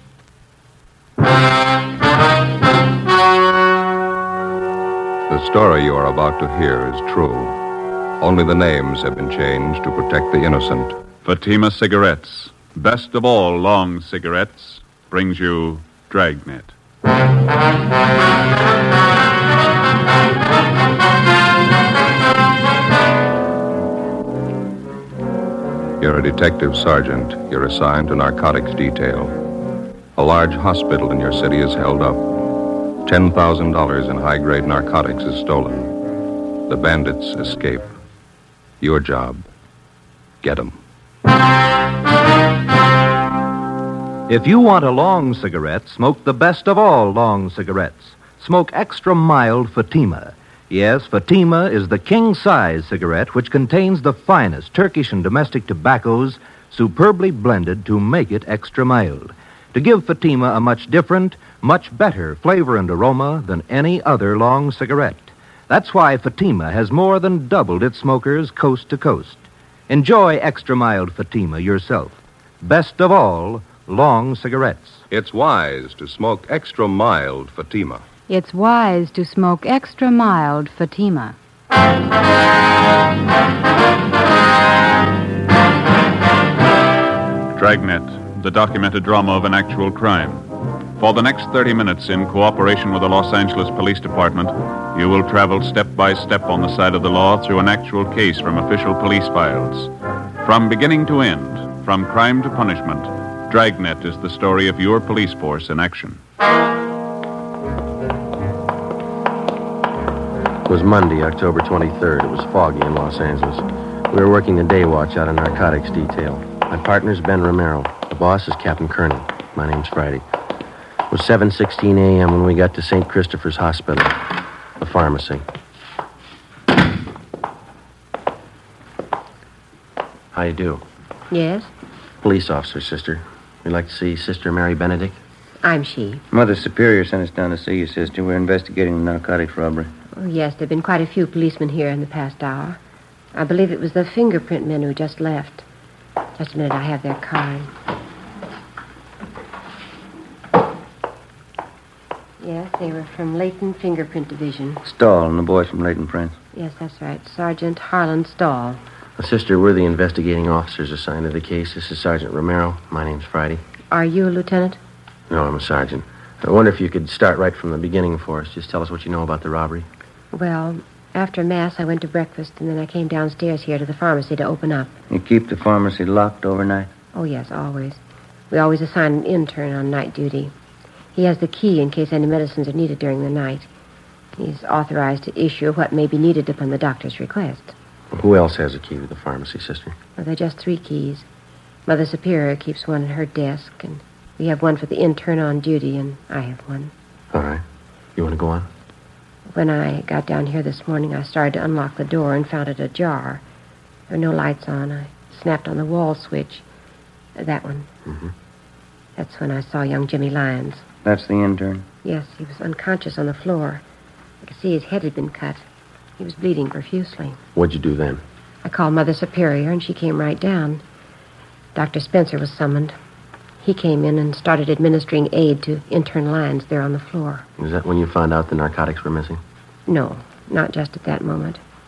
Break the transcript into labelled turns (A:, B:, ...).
A: The story you are about to hear is true. Only the names have been changed to protect the innocent.
B: Fatima Cigarettes, best of all long cigarettes, brings you Dragnet.
A: You're a detective sergeant. You're assigned to narcotics detail. A large hospital in your city is held up. $10,000 in high grade narcotics is stolen. The bandits escape. Your job get 'em.
C: If you want a long cigarette, smoke the best of all long cigarettes. Smoke extra mild Fatima. Yes, Fatima is the king size cigarette which contains the finest Turkish and domestic tobaccos superbly blended to make it extra mild. To give Fatima a much different, much better flavor and aroma than any other long cigarette. That's why Fatima has more than doubled its smokers coast to coast. Enjoy extra mild Fatima yourself. Best of all, long cigarettes.
A: It's wise to smoke extra mild Fatima.
D: It's wise to smoke extra mild Fatima.
B: Dragnet, the documented drama of an actual crime. For the next 30 minutes, in cooperation with the Los Angeles Police Department, you will travel step by step on the side of the law through an actual case from official police files. From beginning to end, from crime to punishment, Dragnet is the story of your police force in action.
E: It was Monday, October 23rd. It was foggy in Los Angeles. We were working the day watch out of narcotics detail. My partner's Ben Romero. The boss is Captain Colonel. My name's Friday. It was 7.16 a.m. when we got to St. Christopher's Hospital, the pharmacy. How you do?
F: Yes,
E: Police officer, sister. We'd like to see Sister Mary Benedict.
F: I'm she.
G: Mother Superior sent us down to see you, sister. We're investigating the narcotics robbery.
F: Oh, yes, there've been quite a few policemen here in the past hour. I believe it was the fingerprint men who just left. Just a minute, I have their card. Yes, they were from Leighton Fingerprint Division.
G: Stahl and the boys from Leighton Prince.
F: Yes, that's right. Sergeant Harlan Stahl.
E: Sister, we're the investigating officers assigned to the case. This is Sergeant Romero. My name's Friday.
F: Are you a lieutenant?
E: No, I'm a sergeant. I wonder if you could start right from the beginning for us. Just tell us what you know about the robbery.
F: Well, after Mass, I went to breakfast, and then I came downstairs here to the pharmacy to open up.
G: You keep the pharmacy locked overnight?
F: Oh, yes, always. We always assign an intern on night duty. He has the key in case any medicines are needed during the night. He's authorized to issue what may be needed upon the doctor's request.
E: Who else has a key to the pharmacy, sister?
F: Well, they're just three keys. Mother Superior keeps one in her desk, and we have one for the intern on duty, and I have one.
E: All right. You want to go on?
F: When I got down here this morning, I started to unlock the door and found it ajar. There were no lights on. I snapped on the wall switch. Uh, That one.
E: Mhm.
F: That's when I saw young Jimmy Lyons.
G: That's the intern.
F: Yes, he was unconscious on the floor. I could see his head had been cut. He was bleeding profusely.
E: What'd you do then?
F: I called Mother Superior, and she came right down. Dr. Spencer was summoned. He came in and started administering aid to intern Lyons there on the floor.
E: Is that when you found out the narcotics were missing?
F: No, not just at that moment.